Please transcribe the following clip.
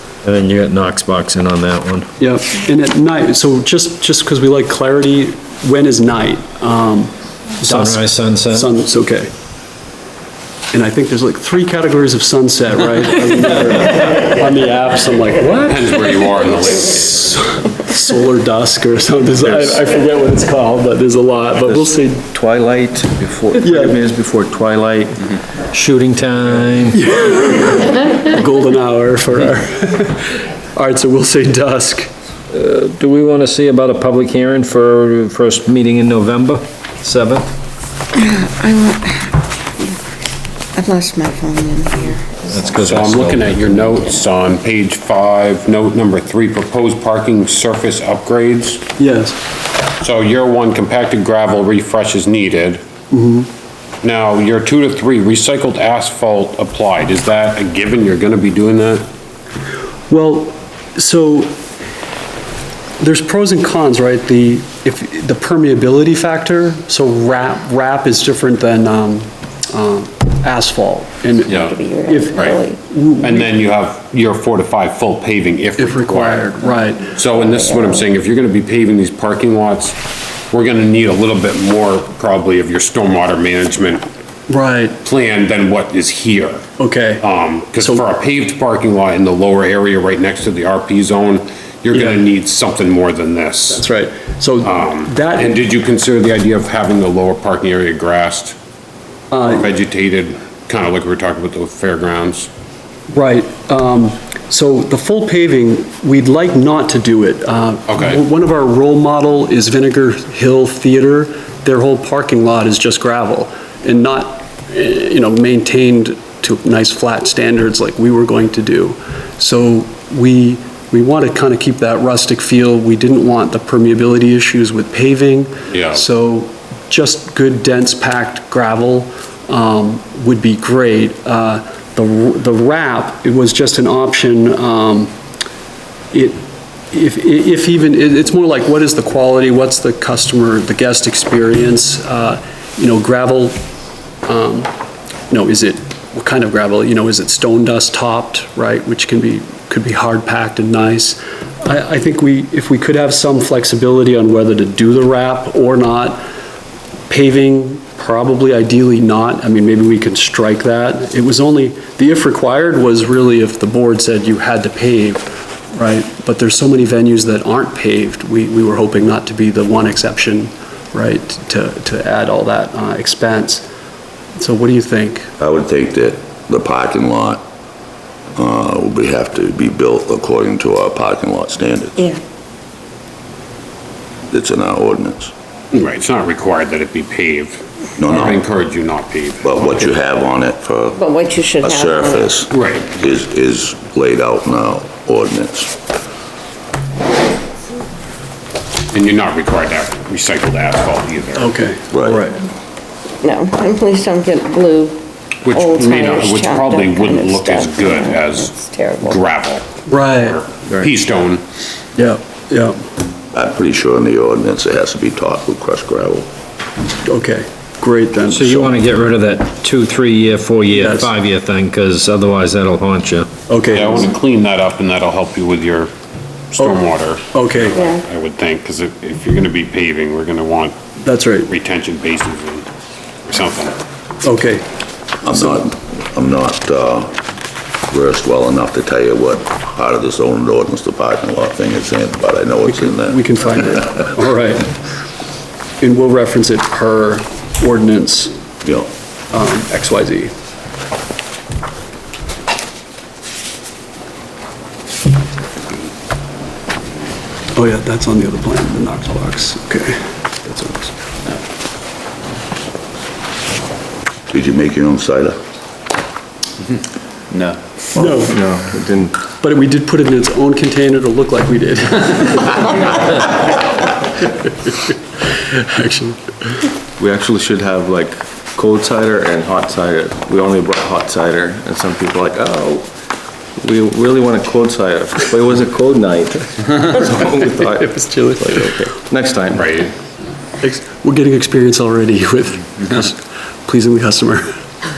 And then you got Knox box in on that one. Yeah, and at night, so just, just because we like clarity, when is night? Um, dusk, Sunrise, uh, sunset. Sun, it's okay. And I think there's like three categories of sunset, right? I remember On the apps, I'm like, what? Depends where you are in the lake. Solar dusk or something, I, I forget what it's called, but there's a lot, but we'll see. Twilight before, Yeah. thirty minutes before twilight, Mm-hmm. shooting time. golden hour for our, all right, so we'll say dusk. Do we want to see about a public hearing for first meeting in November, seventh? I want, I've lost my phone in here. That's because So I'm looking at your notes on page five, note number three, proposed parking surface upgrades. Yes, So year one, compacted gravel refresh is needed. Mm-hmm. Now, year two to three, recycled asphalt applied. Is that a given? You're gonna be doing that? well, so there's pros and cons, right? The, if, the permeability factor, so wrap, wrap is different than, um, um, asphalt. And Yeah. if, Mm-hmm. Right. And then you have year four to five, full paving if if required, right. So, and this is what I'm saying, if you're gonna be paving these parking lots, we're gonna need a little bit more probably of your stormwater management Right, plan than what is here. okay. Um, cause So- for a paved parking lot in the lower area right next to the RP zone, you're Yeah. gonna need something more than this. That's right. So that. um, And did you consider the idea of having the lower parking area grassed? Uh, or Vegetated, kinda like we were talking about the fairgrounds? Right, um, so the full paving, we'd like not to do it. Uh, Okay. One of our role model is Vinegar Hill Theater. Their whole parking lot is just gravel and not, eh, you know, maintained to nice flat standards like we were going to do. So we, we want to kind of keep that rustic feel. We didn't want the permeability issues with paving. Yeah. So just good dense packed gravel um, would be great. Uh, The the wrap, it was just an option. um, It, if, if even, it- it's more like what is the quality, what's the customer, the guest experience? uh, You know, gravel, um, you know, is it, what kind of gravel? You know, is it stone dust topped, right? Which can be, could be hard packed and nice. I, I think we, if we could have some flexibility on whether to do the wrap or not, paving, probably ideally not. I mean, maybe we can strike that. It was only, the if required was really if the board said you had to pave, right? But there's so many venues that aren't paved. We, we were hoping not to be the one exception, right? To, to add all that uh, expense. So what do you think? I would think that the parking lot, uh, would be- have to be built according to our parking lot standards Yeah. that's in our ordinance. Right, it's not required that it be paved. No, I no, encourage you not paved. but what you have on it for But what you should a have. on it. surface Right. is, is laid out in our ordinance. And you're not required to have recycled asphalt either, Okay. Right. No, and please don't get blue, old which may not, tires which chopped probably up kind wouldn't of look as stuff. good It's as terrible. gravel or Right, pea stone. yeah, yeah. I'm pretty sure in the ordinance it has to be topped with crushed gravel. Okay, great then. So you want to get rid of that two, three-year, four-year, Yes. five-year thing, because otherwise that'll haunt you. Okay, Yeah, I wanna clean that up and that'll help you with your stormwater, okay, Yeah. I would think, cause if, if you're gonna be paving, we're gonna want that's right, retention basins and or something. okay. I'm not, I'm not, uh, versed well enough to tell you what part of this old ordinance the parking lot thing is in, but I know it's in there. We can find it, all right. And we'll reference it per ordinance Yeah. um, XYZ. Oh yeah, that's on the other plan, the Knox box, okay. That's ours. Did you make your own cider? No, No, it didn't. but we did put it in its own container to look like we did. Actually, We actually should have like cold cider and hot cider. We only brought hot cider, and some people are like, oh, we really want a cold cider, but it was a cold night. So we thought, it was chilly. like, okay, Next time. Right. Ex- We're getting experience already with pleasing the customer.